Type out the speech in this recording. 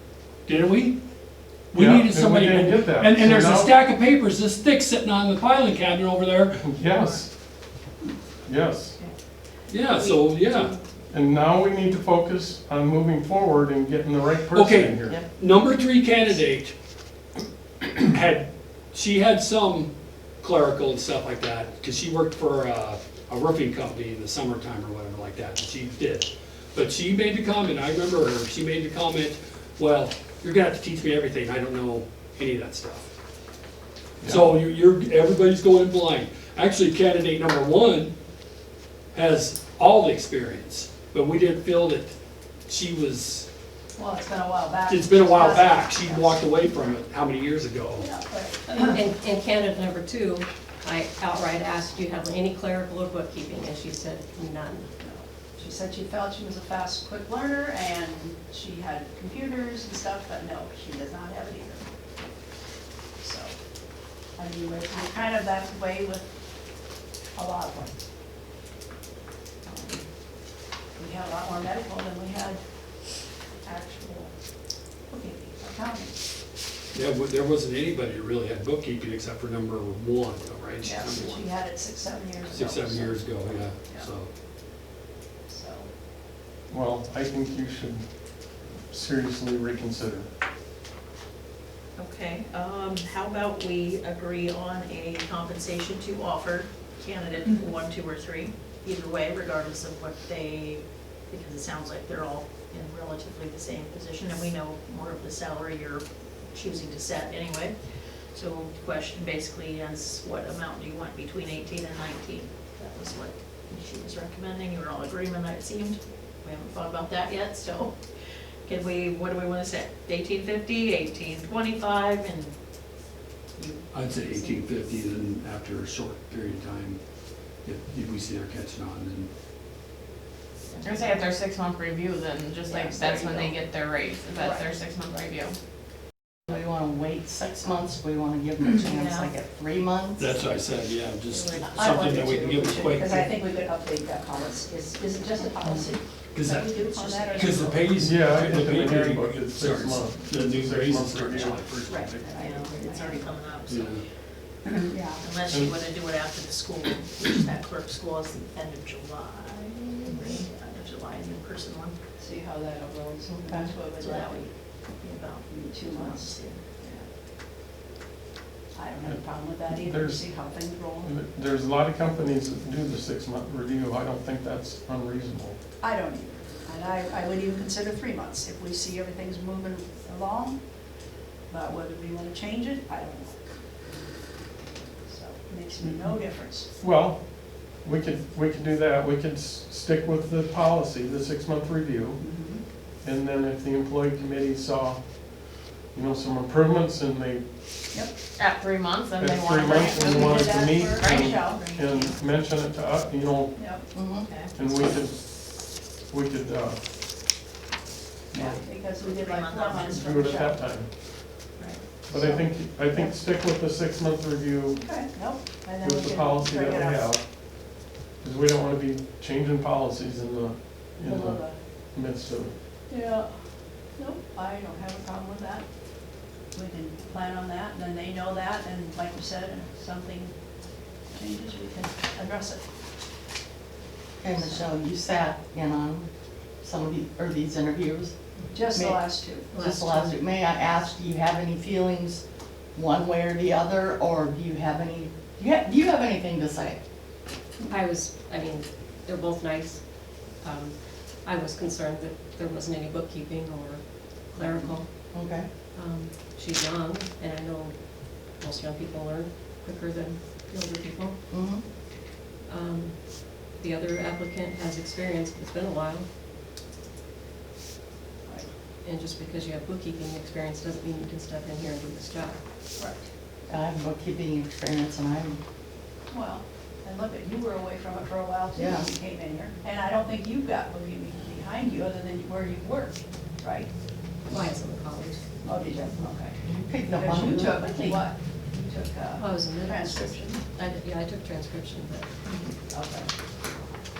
didn't we? We needed Yeah, and we somebody. didn't get that. And, and So there's a now- stack of papers this thick sitting on the filing cabinet over there. Yes. Yes. Yeah, so, yeah. And now we need to focus on moving forward and getting the right person Okay. in here. Yep. Number three candidate had, she had some clerical and stuff like that, because she worked for uh, a roofing company in the summertime or whatever like that, she did. But she made the comment, I remember her, she made the comment, well, you're gonna have to teach me everything, I don't know any of that stuff. So you- you're, everybody's going blind. Actually, candidate number one has all the experience, but we didn't feel that she was Well, it's been a while back. it's been a while back, she walked away from it, how many years ago? Yeah, but- In, in candidate number two, I outright asked, do you have any clerical or bookkeeping? And she said, none. She said she felt she was a fast, quick learner and she had computers and stuff, but no, she does not have it either. So, I mean, we're we're kind of that way with a lot of them. Um, We had a lot more medical than we had actual, okay, accounting. Yeah, well, there wasn't anybody who really had bookkeeping except for number one, though, right? She's Yeah, number she one. had it six, seven years ago. Six, seven so- years ago, yeah, so. So, Well, I think you should seriously reconsider. Okay, um, how about we agree on a compensation to offer candidate one, two, or three? Either way, regardless of what they, because it sounds like they're all in relatively the same position, and we know more of the salary you're choosing to set anyway. So the question basically is, what amount do you want between eighteen and nineteen? That was what she was recommending, you were all in agreement, it seemed. We haven't thought about that yet, so. Can we, what do we wanna say, eighteen fifty, eighteen twenty-five, and you, I'd say eighteen fifty, then after a short period of time, if, if we see they're catching on, then. I would say at their six month review, then just Yeah, like, so that's you when they go. get their raise, if that's their Right. six month review. Do we wanna wait six months, do we wanna give them a chance Yeah. like at three months? That's what I said, yeah, just I wanted something that we can give a quick, because I think we could update that policy, is, is it just a policy? because that that, we do on that or- because the pays. Yeah, I the think in the pay handbook period it's six starts- months. The new Six raises months start review. July first. Right. you know, it's already coming up, so. Yeah, Yeah. Unless you wanna do it after the school, which that clerk school is the end of July, right? end of July, is the person one, See how that evolves, that's what was so that that, would be about in two two months. months. yeah. I don't have a problem with that either, There's- see how things roll. There's a lot of companies that do the six-month review. I don't think that's unreasonable. I don't either, and I, I would even consider three months if we see everything's moving along, but whether we wanna change it, I don't know. So, it makes me no difference. Well, we could, we could do that. We could s- stick with the policy, the six-month review. Mm-hmm. And then if the employee committee saw, you know, some improvements and they, At three months, then At they want three to months, raise. and we wanted to That's meet, where- um, Michelle, and mention it to us, you know, Yep, Mhm. Okay. and we could, we could, uh, yeah, because we did like four months for do it at that Michelle. time. Right. But I think, I think stick with the six-month review Okay, nope, and then we with the can policy that bring we it up. have. Because we don't want to be changing policies in the, in Middle of the the- midst of, Yeah, nope, I don't have a problem with that. We can plan on that, and then they know that, and like you said, if something changes, we can address it. Okay, Michelle, you sat in on some of the, or these interviews, Just the May- last two. just last week, may I ask, do you have any feelings one way or the other, or do you have any, do you have, do you have anything to say? I was, I mean, they're both nice. Um, I was concerned that there wasn't any bookkeeping or clerical. Okay, Um, She's young, and I know most young people learn quicker than older people. mm-hmm, Um, The other applicant has experience, but it's been a while. Right. And just because you have bookkeeping experience doesn't mean you can step in here and do this job. Right. I have bookkeeping experience and I'm, Well, and look, at you were away from it for a while too, Yeah. when you came in here. And I don't think you got what you need behind you, other than where you worked, right? Why is it in college? Oh, did you? Okay. you picked up Because on you it. took quickly. what? You took Oh, I uh, was in middle school. transcription? I did- Yeah, I took transcription, but Okay,